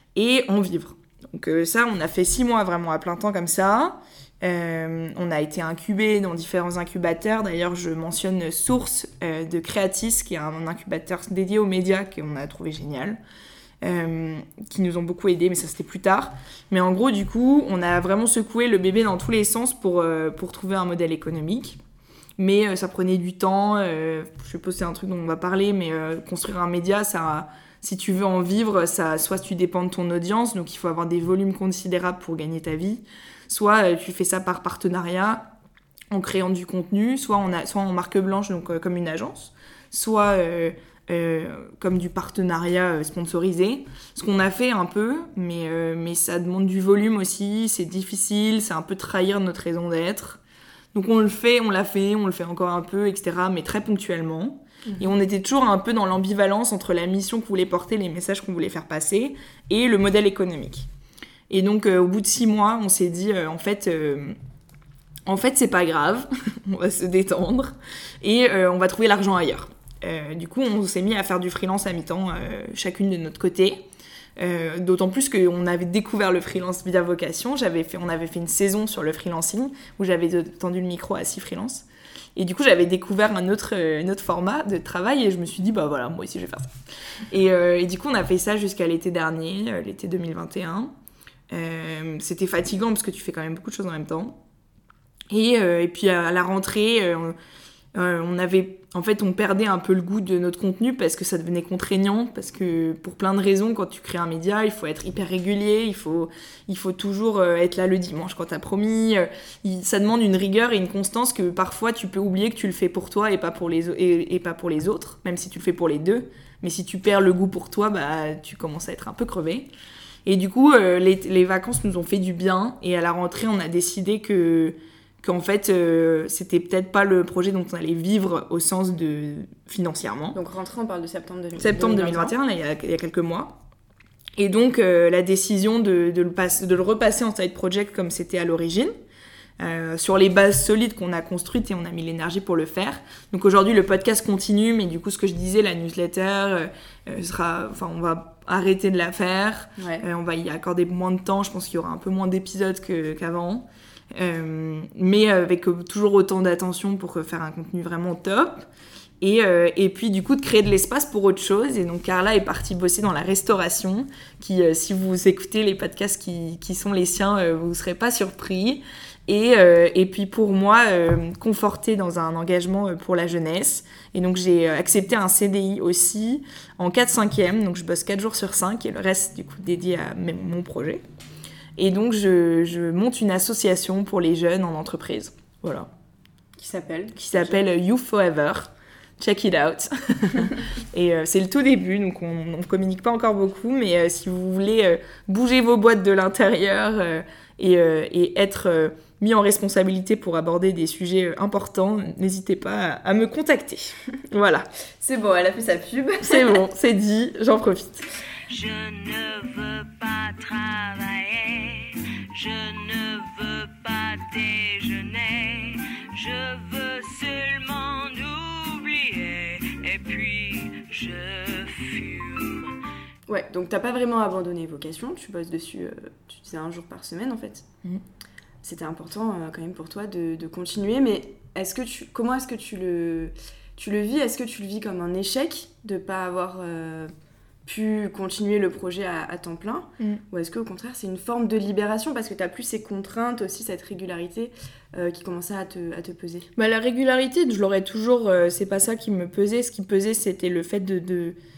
et en vivre. Donc euh, ça, on a fait six mois vraiment à plein temps comme ça. Euh, on a été incubé dans différents incubateurs. D'ailleurs, je mentionne Source de Creatis, qui est un incubateur dédié aux médias qu'on a trouvé génial, qui nous ont beaucoup aidés, mais ça c'était plus tard. Mais en gros, du coup, on a vraiment secoué le bébé dans tous les sens pour, euh, pour trouver un modèle économique. Mais euh, ça prenait du temps. euh, je suppose c'est un truc dont on va parler, mais euh, construire un média, ça, si tu veux en vivre, ça, soit tu dépends de ton audience, donc il faut avoir des volumes considérables pour gagner ta vie, soit euh, tu fais ça par partenariat en créant du contenu, soit soit en marque blanche, donc euh, comme une agence, soit euh, euh, comme du partenariat euh, sponsorisé. Ce qu'on a fait un peu, mais, euh, mais ça demande du volume aussi, c'est difficile, c'est un peu trahir notre raison d'être. Donc on le fait, on l'a fait, on le fait encore un peu, etc., mais très ponctuellement. Et on était toujours un peu dans l'ambivalence entre la mission qu'on voulait porter, les messages qu'on voulait faire passer, et le modèle économique. Et donc, euh, au bout de six mois, on s'est dit, euh, en fait, euh, en fait, c'est pas grave, on va se détendre, et euh, on va trouver l'argent ailleurs. Euh, du coup, on s'est mis à faire du freelance à mi-temps, euh, chacune de notre côté. Euh, D'autant plus qu'on avait découvert le freelance via vocation. Fait, on avait fait une saison sur le freelancing où j'avais tendu le micro à six freelances. Et du coup, j'avais découvert un autre, format de travail et je me suis dit, bah voilà, moi aussi je vais faire ça. Et, du coup, on a fait ça jusqu'à l'été dernier, l'été 2021. Euh, C'était fatigant parce que tu fais quand même beaucoup de choses en même temps. Et puis à la rentrée, euh, on- avait, en fait, on perdait un peu le goût de notre contenu parce que ça devenait contraignant, parce que pour plein de raisons, quand tu crées un média, il faut être hyper régulier, il faut, il faut toujours euh, être là le dimanche quand t'as promis. euh, ça demande une rigueur et une constance que parfois tu peux oublier que tu le fais pour toi et pas pour les, et, et pas pour les autres, même si tu le fais pour les deux. Mais si tu perds le goût pour toi, bah, tu commences à être un peu crevé. Et du coup, les vacances nous ont fait du bien. Et à la rentrée, on a décidé que qu'en fait, euh, c'était peut-être pas le projet dont on allait vivre au sens de financièrement. Donc rentrée, on parle de septembre 2021. Septembre 2021, là, il y a, il y a quelques mois. Et donc, euh, la décision de, de le passe- de le repasser en side project comme c'était à l'origine, euh, sur les bases solides qu'on a construites et on a mis l'énergie pour le faire. Donc aujourd'hui, le podcast continue, mais du coup, ce que je disais, la newsletter, sera, enfin, on va arrêter de la faire. Ouais. On va y accorder moins de temps. Je pense qu'il y aura un peu moins d'épisodes qu'avant. Mais avec euh, toujours autant d'attention pour euh, faire un contenu vraiment top. Et, euh, puis du coup de créer de l'espace pour autre chose. Et donc Carla est partie bosser dans la restauration, qui euh, si vous écoutez les podcasts qui, sont les siens, euh, vous ne serez pas surpris. Et, euh, puis pour moi, euh, conforter dans un engagement euh, pour la jeunesse. Et donc j'ai euh, accepté un CDI aussi en 4-5e, donc je bosse 4 jours sur 5 et le reste du coup dédié à mon projet. Et donc je, je monte une association pour les jeunes en entreprise. Voilà Qui s'appelle qui s'appelle Youth Forever. Check it out. et euh, c'est le tout début, donc on ne communique pas encore beaucoup, mais euh, si vous voulez euh, bouger vos boîtes de l'intérieur euh, et, euh, et être euh, mis en responsabilité pour aborder des sujets euh, importants, n'hésitez pas à, à me contacter. voilà, C'est bon, elle a fait sa pub. c'est bon, c'est dit, j'en profite. Je ne veux pas travailler, je ne veux pas déjeuner, je veux seulement oublier et puis je fume. Ouais, donc t'as pas vraiment abandonné vocation, tu bosses dessus, euh, tu disais un jour par semaine en fait. Mhm. C'était important euh, quand même pour toi de, de continuer, mais est-ce que tu, comment est-ce que tu le, tu le vis? Est-ce que tu le vis comme un échec de pas avoir euh, pu continuer le projet à, à temps plein Mhm. Ou est-ce qu'au contraire c'est une forme de libération parce que t'as plus ces contraintes, aussi cette régularité euh, qui commençait à te, à te peser? Bah, la régularité, je l'aurais toujours. euh, c'est pas ça qui me pesait. Ce qui pesait, c'était le fait de, de,